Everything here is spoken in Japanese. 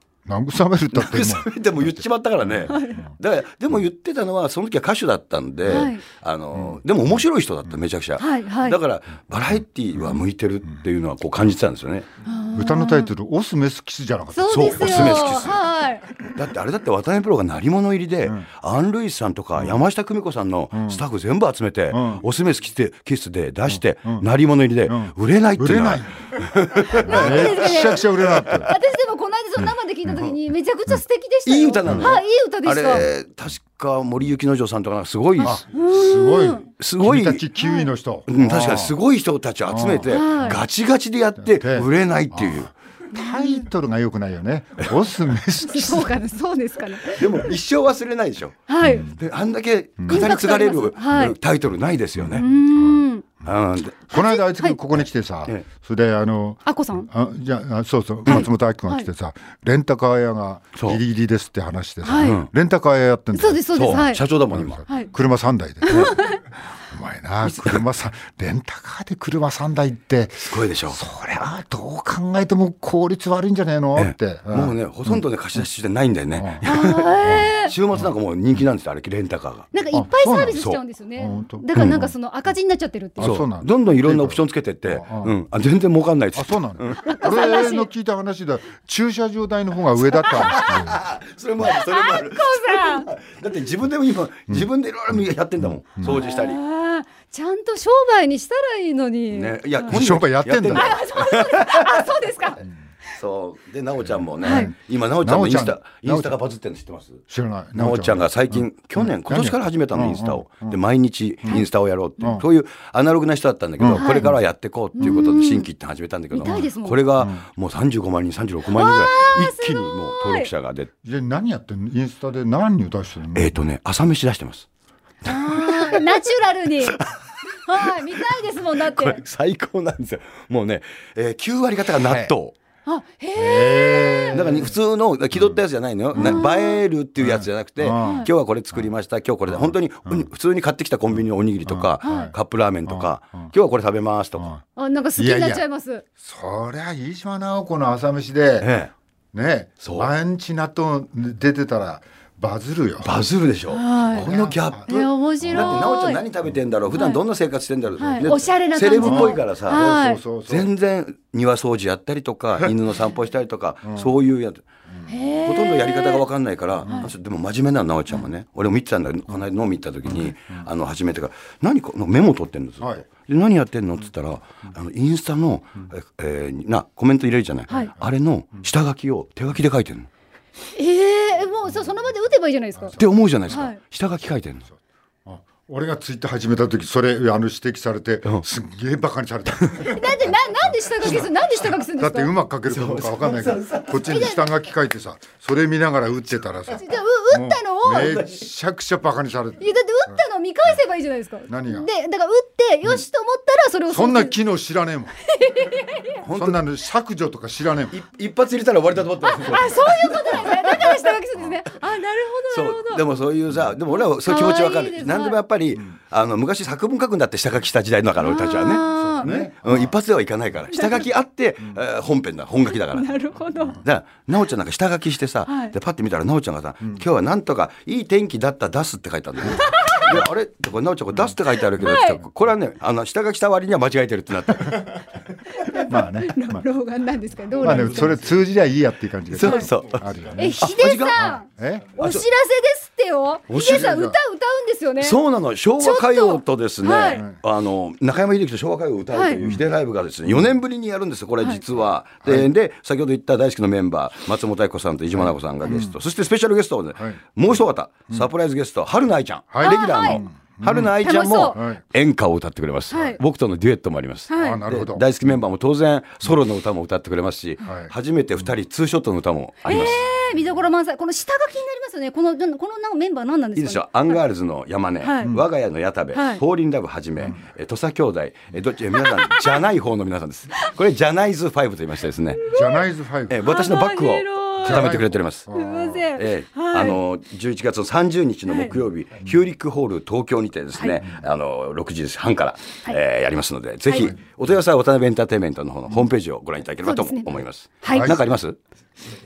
慰めるったってもう慰めても言っちまったからね。だから、でも言ってたのは、その時は歌手だったんで、はいあの、でも面白い人だった、めちゃくちゃ。はいはいだから、バラエティーは向いてるっていうのは、こう感じてたんですよね。歌のタイトル「オスメスキス」じゃなかったそうですよおすすめ好きですはいだって、あれだって、渡辺プロが鳴物入りで、アン・ルイスさんとか、山下久美子さんのスタッフ全部集めて、んおすめすきて、キスで出して、鳴物入りで、売れないって売いうれのな。はい めっちゃくちゃ売れなかった私でもこの間その生で聞いた時にめちゃくちゃ素敵でしたよいい歌なのよはいいい歌であしたれ、確か森幸之丞さんとか、すごい、すごいすごい君たちキウイの人うん確かにすごい人たちを集めてはいガチガチでやってやって売れないっていうタイトルが良くないよね。オスメスキスそうかな、そうですかね。でも一生忘れないでしょはい。うであんだけ語り継がれインパクトありまするはいタイトルないですよね、ーん。うんでこの間あいつ君ここに来てさ、ええそれであのあこさん。あじゃああそうそう松本明君が来てさ、レンタカー屋がそうギリギリですって話してさ、はいうんレンタカー屋やってんだよそうです、そうです。はい。社長だもん今、はい車3台 で、お前な車さレンタカーで車3台ってすごいでしょそりゃどう考えても効率悪いんじゃねえのええって、もうねほとんどね貸し出しじゃないんだよね、あー週末なんかもう人気なんですよあれレンタカーがなんかいっぱいサービスしちゃうんですよあそうなねんだそうあ本。当だからなんかその赤字になっちゃってるっていう。あそうそうなんだどんどんいろんなオプションつけてって、ああうん、あ全然儲かんないっつあってそうなの、俺の聞いた話だ駐車場代の方が上だったんですあそれもあるそれもあるさん。だって自分でも今自分でいろいろやってんだもん、掃除したり、あーちゃんと商売にしたらいいのに。ねいやあ 今度商売やってんだよあそうですか。そうで奈緒ちゃんもね、はい今奈緒ちゃんのインス奈タ緒ちゃんインスタがバズってるの知ってます知らない奈緒ちゃんが最近、去年今年から始めたのインスタを、で毎日インスタをやろうって、うんそういうアナログな人だったんだけど、うんこれからはやっていこうっていうことで新規行って始めたんだけど、見たいですもんこれがもう35万人36万人ぐらい一気にもう登録者が出てで何やってんのインスタで何に出してるのえっ、とね朝飯出してますあーナチュラルに。はい見たいですもんだってこ。れ最高なんですよもうね、えー、9割方が納豆、あへえ。えだからね普通の気取ったやつじゃないのよ、な映えるっていうやつじゃなくて、うん今日はこれ作りました今日これで本当に普通に買ってきたコンビニのおにぎりとか、うんカップラーメンとか、うん今日はこれ食べますとか、あなんか好きになっちゃいます。そりゃ飯島直子の朝飯でええねそう毎日納豆出てたらバズるよバズるでしょ、はいこのギャップいや面だって奈緒ち白ゃんい。何食べてんだろう普段どんな生活してんだろう、はいでおしゃれなセ感じレブのっぽいからさ、はいそうそうそうそう全然庭掃除やったりとか犬の散歩したりとか、そういうやつほほとんどやり方が分かんないから、あでも真面目なの奈緒ちゃんもね、俺も見てたんだけどこの間飲み行った時に、あの初めてから「何このメモ取ってんの?」ずっと、はいで何やってんの?」っつったら、あのインスタの、えーなコメント入れるじゃない、はいあれの下書きを手書きで書いてるの。っええもうそその場で打てばいいじゃないですか。て思うじゃないですか、はい下書き書いてるの。あ俺がツイッター始めた時それあの指摘されてうんすっげえバカにさ れたなんでななんで下書きするなんで下書きするんでだすか。ってうまく書けるかどうかわかんないからこっちに下書き書いてさそれ見ながら打ってたらさじゃあう打ったのを。めちゃくちゃバカにされいてやだって打ったのを見返せばいいじゃないですか。何がでだから打ってよしと思ったらそれをそんな気機能知らねえもんそんなの削除とか知らねえもん一発入れたら終わりだと思ったんですよあそういうことなんですね。だから下書きするんです ね。あなるほどなるほそうど。でもそういうさでも俺はそういう気持ちわか可愛いでるす何でもやっぱり、あの昔作文書くんだって下書きした時代だから俺たちはねはね。ね、うん、一発ではいかないから下書きあって、えー本編だ本書きだから。なるほど。はだから奈緒ちゃんなんか下書きしてさ、はいでパッて見たら奈緒ちゃんがさ、今日はなんとかいい天気だった出す」って書いたんだ よ。であれってこれ奈緒ちゃんこれ出すって書いてあるけど、はいちょっとこれはねあの下書きした割には間違えてるってなったまあねまあ老眼なんですか。どうまなあんでですもか。それ通じりゃいいやっていう感じがそうそうあるよねえヒデさん。えお知らせですってよ。おヒ知らデせさん歌歌うんですよね。そうなの昭和歌謡とですね、ちょっとはいあの中山秀樹と昭和歌謡を歌うといはうヒデライブがですね4年ぶりにやるんですよこれ実は、でで先ほど言った大好きなメンバー松本明子さんと飯島直子さんがゲスト、そしてスペシャルゲストをね、はいもう一方サプライズゲスト春菜愛ちゃん、はいレギュラーの、春菜愛ちゃん楽もしそうはい演歌を歌ってくれます、はい僕とのデュエットもあります、はいあなるほどで大好きメンバーも当然ソロの歌も歌ってくれますし、はい初めて2人ツーショットの歌もあります、えー見どころ満載。この下書きになりますよね。このこのこのなんかメンバーなんなんでいすか、ね。いでしょうアンガールズの山根、はい我が家の矢田部、フはォいーリンラブはじめ、え土佐兄弟、えどっち皆さんじゃない方の皆さんです。これジャナイズファイブと言いましてですね、ジャナイズファイブえ私のバッグ幅広をい固めてくれております。すみません。ええはいあの11月の30日の木曜日、ヒューリックホール東京にてですね、あの6時半から、はいえーやりますのでぜひ、はいお問い合わせは渡辺エンターテインメントの方のホームページをご覧いただければとそうですね思います。はいなんかあります？